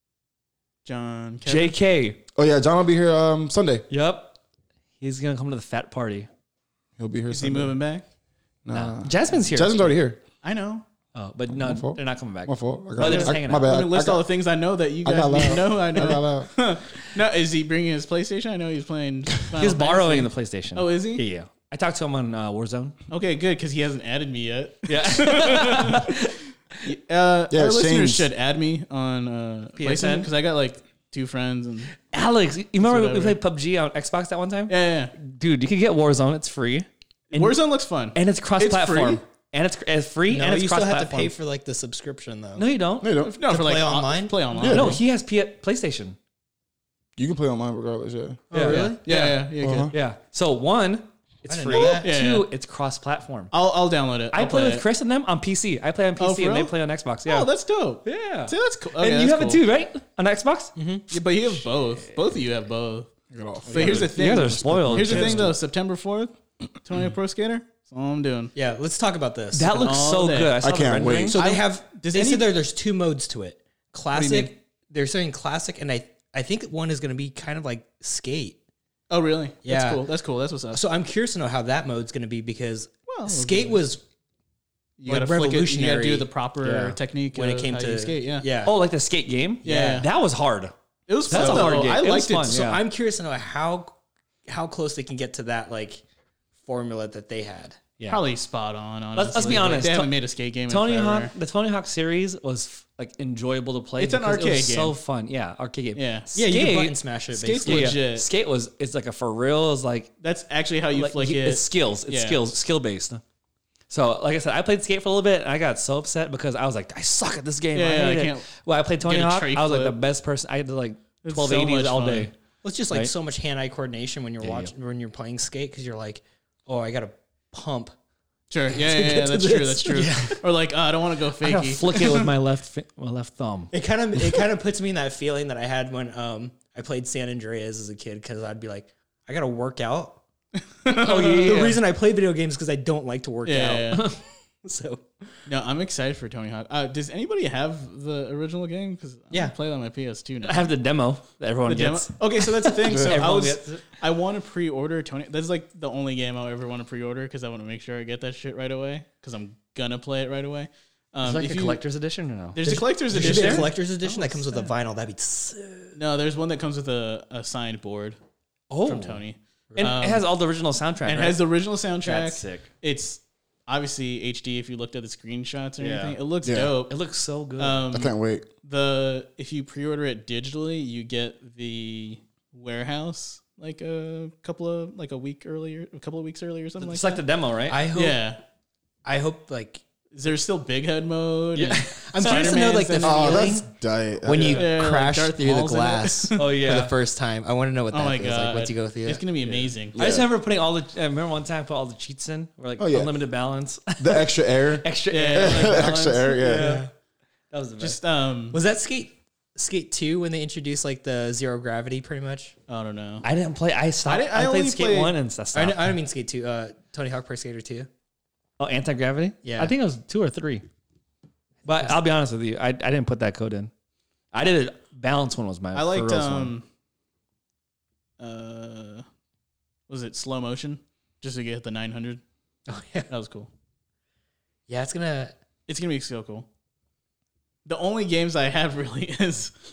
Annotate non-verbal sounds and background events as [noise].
John. Kevin. JK. Oh yeah, John will be here um, Sunday. Yep. He's gonna come to the fat party. He'll be here. Is he Sunday. moving back? Nah. Jasmine's here. Jasmine's already here. I know. oh, but no, fault. they're not coming back. My fault. I got, they're just I- hanging my out. bad. Let me list I got, all the things I know that you I guys got need to loud. [laughs] know. I I got know. loud. no, is he bringing his PlayStation? I know he's playing. Final He's Fantasy. borrowing the PlayStation. Oh, is he? Yeah, yeah. I talked to him on uh, Warzone. Okay, good because he hasn't added me yet. Yeah. [laughs] Uh, our [laughs] Yeah, listeners Shane's- should add me on uh, PlayStation PSN? because I got like two friends and yeah, Alex, you remember we whatever. played PUBG on Xbox that one time? yeah. yeah. Dude, you can get Warzone. It's free. And, Warzone looks fun Mm-hmm. and it's cross-platform. free? and it's, it's free. No, and it's you still cross-platform. have to pay for like the subscription though. No, you don't. No, you [laughs] don't. No, for like play on- online? Play online. Yeah. No, he has P- PlayStation. You can play online regardless. Yeah. Oh, yeah. really? Yeah, yeah, yeah. good. Uh-huh. Yeah. So one, it's didn't free. know that. Yeah, Two, yeah. it's cross-platform. I'll I'll download it. I I'll play with it. Chris and them on PC. I play on PC Oh, for and they real? play on Xbox. Yeah. Oh, that's dope. yeah. See, that's cool. Okay, and you that's have cool. Mm-hmm. it too, right? On Xbox. Yeah, but you have both. Both of you have both. Get off. But here's the You guys thing. are spoiled. Here's the thing though. September fourth, [clears throat] Tony Pro Skater. That's all I'm doing. Yeah, let's talk about this. That looks so all day. good. I, saw the can't rendering. wait. So I have. does they any- said there, there's two modes to it. you Classic. They're saying classic, and I I think one is going to be kind of like skate. Oh, really? Yeah. That's cool. That's cool. That's what's up. So I'm curious to know how that mode's going to be because Well, skate was you like gotta flick it- You revolutionary gotta do the proper Yeah. technique when of it came how to you skate. Yeah. yeah. Oh, like the skate game. Yeah. That was hard. It was fun. That's a hard though. game. I It was liked it. fun, so yeah. So I'm curious to know how how close they can get to that like formula that they had. Yeah. Probably spot on. Honestly. let's be Like, honest. They haven't To- made a skate game. Tony in forever. Hawk. The Tony Hawk series was f- like enjoyable to play. It's an because it was arcade So game. fun. Yeah, arcade game. Yeah. Skate, Yeah, you can button smash it. Skate's Basically. yeah, yeah. legit. Skate was. It's like a for real. It's like That's actually how you like, flick you- it. it's [laughs] skills. It's Yeah. skills, skill based. So, like I said, I played skate for a little bit, and I got so upset because I was like, I suck at this game. Yeah, I yeah, I hate it. can't Well, I played Tony get a Hawk. I tree was like the flip. best person. I did like It's so twelve eighties much all fun. [laughs] day. Well, it's just like Right. so much hand eye coordination when you're watching when you're playing skate because you're like, oh, I got to pump. Sure. Yeah, yeah, yeah that's true. That's true. Or like, oh, I don't want to go [laughs] I gotta fakey. flick it with my left fi- my left [laughs] thumb. It kind of it kind of puts me in that feeling that I had when um I played San Andreas as a kid because I'd be like, I got to work out. [laughs] Oh yeah, The reason I play video games because I don't like to work yeah, out. [laughs] yeah, yeah. [laughs] So No, I'm excited for Tony Hawk. Uh, does anybody have the original game? Because Yeah. play it on my PS2 [laughs] now. I have the demo that everyone the demo. gets. Okay, so that's the [laughs] thing. So I Everyone was, gets it. I want to pre-order Tony. That's like the only game I'll ever want to pre-order because I want to make sure I get that shit right away because I'm gonna play it right away. Um, Is it like if a you- collector's edition or no? There's, a collector's there should be a edition. collector's edition that comes with a vinyl. That'd be sick. no, there's one that comes with a, a signed board oh, from Tony. and it has all the original soundtrack. right? And it has the original soundtrack. That's sick. It's obviously HD if you looked at the screenshots or Yeah. anything. It looks Yeah. dope. it looks so good. um, I can't wait. the if you pre-order it digitally, you get the warehouse like a couple of like a week earlier, a couple of weeks earlier or something it's like like the demo, right? I hope. that. yeah. I hope like There's still big head mode. Yeah. [laughs] I'm curious to know, like, the and- Oh, Really? that's diet. when you Yeah, like crash Darth through the Maul's in it. [laughs] glass oh for yeah. the first time. I want to know what that oh my feels god! like once you go through it's it. gonna be amazing. I just remember putting all the. I remember one time I put all the cheats in, or like Oh, yeah. unlimited balance, [laughs] the [laughs] extra air, extra Yeah, air. like, balance. extra air. Yeah. That was the best. [laughs] Just um, Was that skate skate two when they introduced like the zero gravity pretty much? I don't know. I didn't play. I stopped. I I, didn't- I only played Skate played- One and stuff. I, don't- I don't mean skate two. Uh, Tony Hawk Pro Skater two. Oh, anti gravity. Yeah. I think it was two or three. But I'll be honest with you, I, I didn't put that code in. I did a balance one was my. I liked ferocious one. um, uh, was it slow motion? Just to get the 900. Oh yeah, That was cool. yeah. It's gonna. It's gonna be so cool. The only games I have [laughs] really is